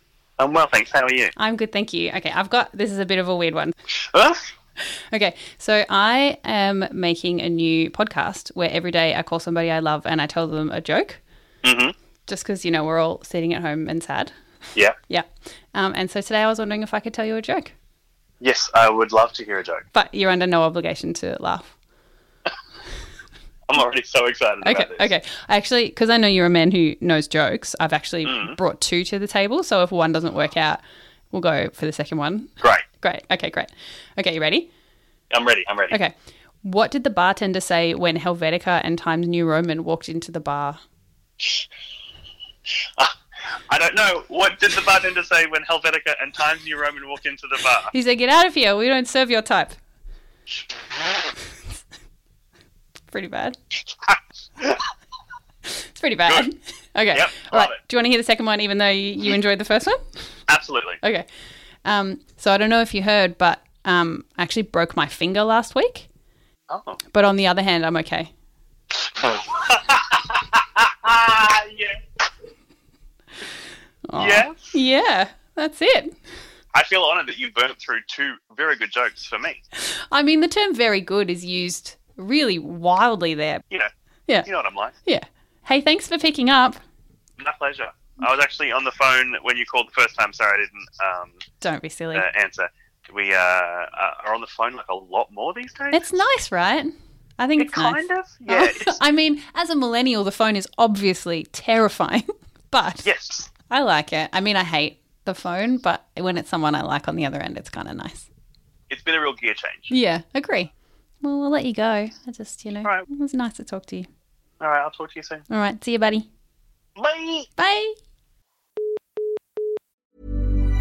I'm well, thanks. How are you? I'm good, thank you. Okay, I've got this is a bit of a weird one. Huh? Okay, so I am making a new podcast where every day I call somebody I love and I tell them a joke. Mhm. Just because, you know, we're all sitting at home and sad. Yeah. Yeah. Um, and so today I was wondering if I could tell you a joke, Yes, I would love to hear a joke. but you're under no obligation to laugh. I'm already so excited Okay, about this. okay. I actually, because I know you're a man who knows jokes, I've actually Mm. brought two to the table. So if one doesn't work out, we'll go for the second one. Great. Great. Okay, great. Okay, you ready? I'm ready. I'm ready. Okay. What did the bartender say when Helvetica and Times New Roman walked into the bar? I don't know. What did the bartender say when Helvetica and Times New Roman walk into the bar? He said, Get out of here. We don't serve your type. pretty bad. It's pretty bad. Okay. Yep, All right. love it. Do you want to hear the second one, even though you, you enjoyed the first one? Absolutely. Okay. Um, so I don't know if you heard, but um, I actually broke my finger last week. Oh. But on the other hand, I'm okay. Ah, yeah. Aw. Yes. Yeah. That's it. I feel honoured that you burnt through two very good jokes for me. I mean, the term very good is used really wildly there. You know. Yeah. You know what I'm like. Yeah. Hey, thanks for picking up. My pleasure. I was actually on the phone when you called the first time. Sorry, I didn't um, Don't be silly. uh, answer. We uh, are on the phone like a lot more these days. It's nice, right? I think It it's nice. kind of. Yeah. It's, Oh, I mean, as a millennial, the phone is obviously terrifying, but yes. I like it. I mean, I hate the phone, but when it's someone I like on the other end, it's kind of nice. It's been a real gear change. Yeah, agree. Well, we'll let you go. I just, you know, right. it was nice to talk to you. All right. I'll talk to you soon. All right. See you, buddy. Bye. Bye.